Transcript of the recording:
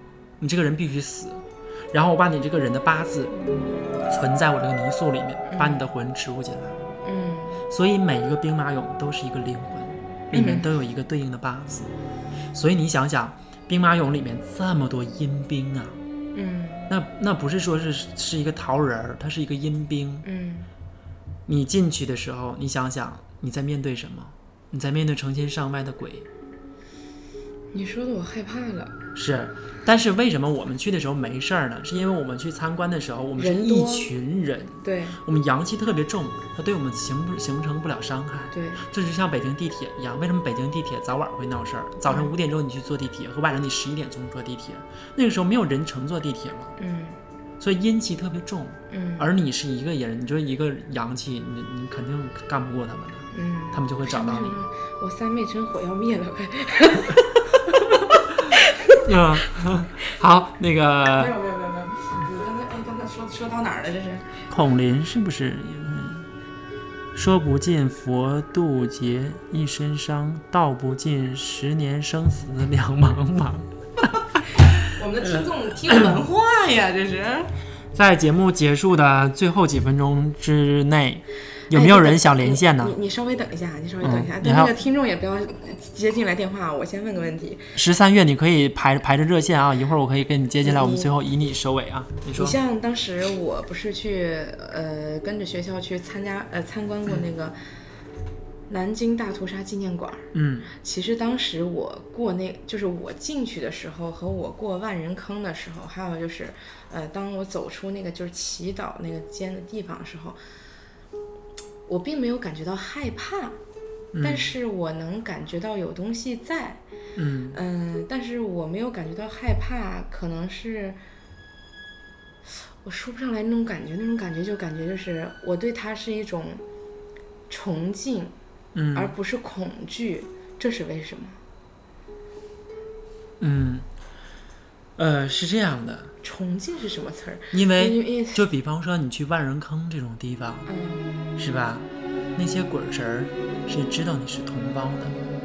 你这个人必须死，然后我把你这个人的八字存在我这个泥塑里面，把你的魂植入进来。嗯，所以每一个兵马俑都是一个灵魂，里面嗯都有一个对应的八字。所以你想想，兵马俑里面这么多阴兵啊，嗯那那不是说是是一个桃人儿，它是一个阴兵。嗯你进去的时候，你想想你在面对什么？你在面对成千上万的鬼。你说的我害怕了，是，但是为什么我们去的时候没事儿呢？是因为我们去参观的时候，我们是人一多群人，对我们阳气特别重，它对我们形不形成不了伤害。对，这就像北京地铁一样，为什么北京地铁早晚会闹事儿？早上五点钟你去坐地铁，和晚上你十一点钟坐地铁，那个时候没有人乘坐地铁嘛，嗯所以阴气特别重。嗯而你是一个人，你就是一个阳气，你你肯定干不过他们的，嗯，他们就会找到你。我三昧真火要灭 了，快！嗯， 好，那没个有没有没有没有，你刚才哎刚才说说到哪儿了？这是孔林是不是？嗯说不尽佛渡劫一身伤，道不尽十年生死两茫茫。我们的听众挺有文化呀，这是。在节目结束的最后几分钟之内，有没有人想连线呢哎你？你你稍微等一下，你稍微等一下嗯，但你还那有个听众也不要接进来电话，啊我先问个问题。十三月你可以排排着热线啊，一会儿我可以跟你接进来，你我们最后以你收尾啊。你你说，像当时我不是去呃跟着学校去参加呃参观过那个南京大屠杀纪念馆儿，嗯其实当时我过那，就是我进去的时候和我过万人坑的时候，还有就是，呃，当我走出那个就是祈祷那个间的地方的时候，我并没有感觉到害怕，但是我能感觉到有东西在，嗯嗯、但是我没有感觉到害怕，可能是。我说不上来那种感觉，那种感觉就感觉就是我对它是一种崇敬，而嗯不是恐惧，这是为什么？嗯，呃，是这样的，崇敬是什么词儿？因为因为因为就比方说你去万人坑这种地方，嗯是吧？那些鬼神儿是知道你是同胞的，